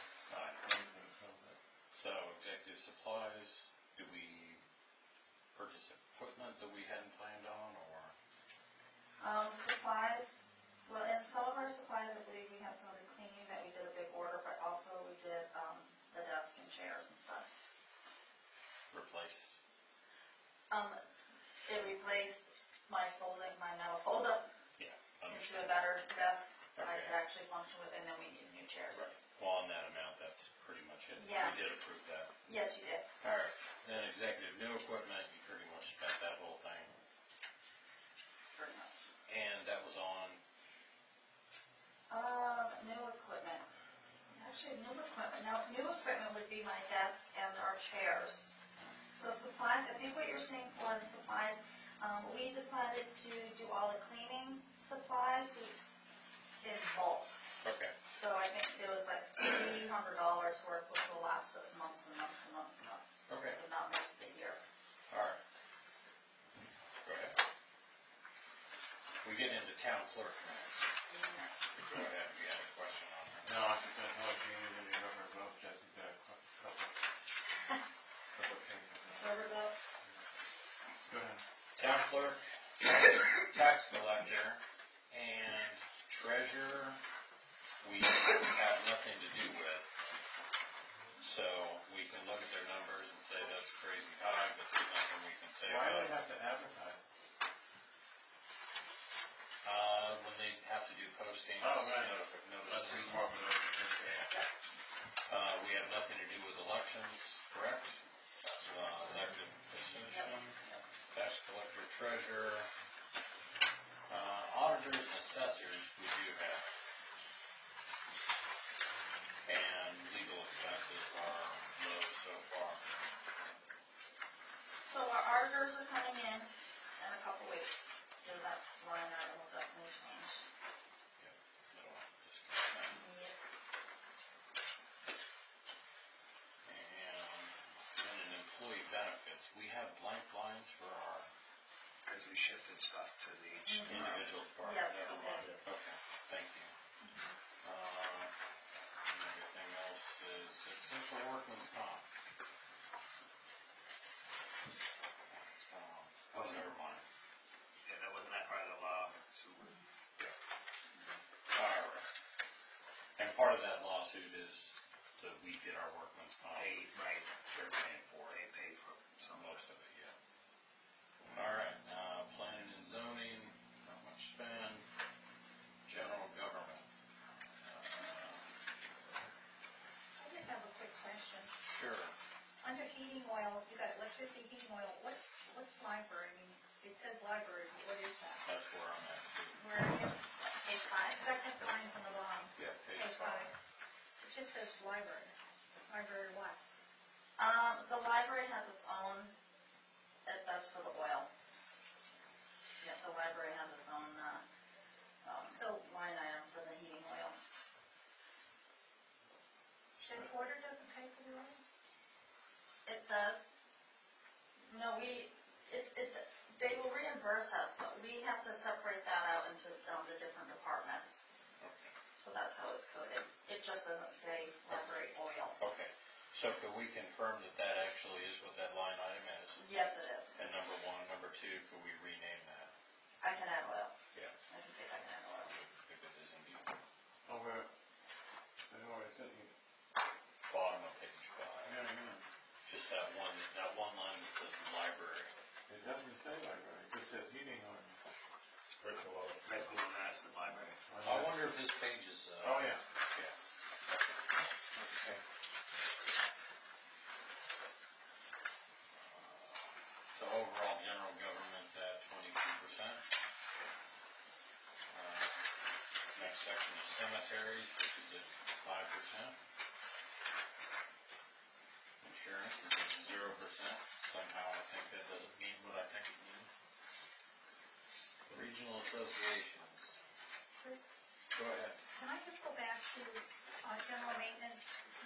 So executive supplies, do we purchase equipment that we hadn't planned on, or? Um, supplies, well, in some of our supplies, I believe we have some of the cleaning that we did a big order, but also we did, um, the desk and chairs and stuff. replace. Um, it replaced my folding, my metal fold-up Yeah. into a better desk that I could Okay. actually function with, and then we needed new chairs. Right. Well, on that amount, that's pretty much it. Yeah. We did approve that. Yes, you did. All right, then executive new equipment, you pretty much spent that whole thing, Pretty much. and that was on, Um, new equipment. Actually, new equipment, now, new equipment would be my desk and our chairs. So supplies, I think what you're saying for the supplies, um, we decided to do all the cleaning supplies in bulk. okay, So I think it was like three hundred dollars worth, which will last us months and months and months and months, okay, but not most of the year. all right. Go ahead. We get into town clerk minutes. Go ahead, you had a question on that. No, I think that's what you needed in your rubber glove, Jessica, a cou- couple, couple things. Remember that? Go ahead. Town clerk, tax collector, and treasurer, we have nothing to do with. So we can look at their numbers and say that's crazy high, but there's nothing we can say Why do about we it. have to advertise? Uh, when they have to do postings, Oh, right. notif- That's notices. pretty far below the fifty. Uh, we have nothing to do with elections, correct? That's, uh, elected position, tax collector, treasurer, uh, auditors and assessors, we do have. And legal expenses are low so far. So our auditors are coming in in a couple weeks, so that line item will definitely change. Middle one, just kind of- And then in employee benefits, we have blank lines for our Because we shifted stuff to the each department. individual part. Yes, Never we did. Mm-hmm. mind. Okay, thank you. Uh, and Everything else is, except for workman's comp. It's gone. Oh, Mm-hmm. never mind. Yeah, that wasn't that part of the law, so we All right. And part of that lawsuit is that we get our workman's comp, paid, right, they're paying for it. they paid for some of it. Most of it, yeah. All right, uh, planning and zoning, not much spend, general government. Uh, I just have a quick question. Sure, Under heating oil, you got electricity, heating oil, what's, what's library? I mean, It says library, but what is that? that's where I'm at too. Where, are you? page five, second line from the bottom, Yeah, page Page five. five. it just says library. Library what? Um, the library has its own, that, that's for the oil. Yeah, the library has its own, uh, um, So- line item for the heating oil. Shed quarter doesn't pay for the oil? It does. No, we, it, it, they will reimburse us, but we have to separate that out into, um, the different departments. Okay. So that's how it's coded. It just doesn't say library oil. Okay, so could we confirm that that actually is what that line item is? Yes, it is. And number one, number two, could we rename that? I can add oil. Yeah. I can say I can add oil. If it is indeed Over, I don't know where it's at, you, bottom of page five, yeah, yeah. just that one, that one line that says library. It doesn't say library, it just says heating on. Right below that is the library. I wonder if this page is, uh. Oh, yeah. So overall, general government's at twenty-two percent. Uh, Next section is cemeteries, which is at five percent. Insurance is at zero percent, somehow I think that doesn't mean what I think it means. Regional associations, Chris, go ahead. can I just go back to, uh, general maintenance?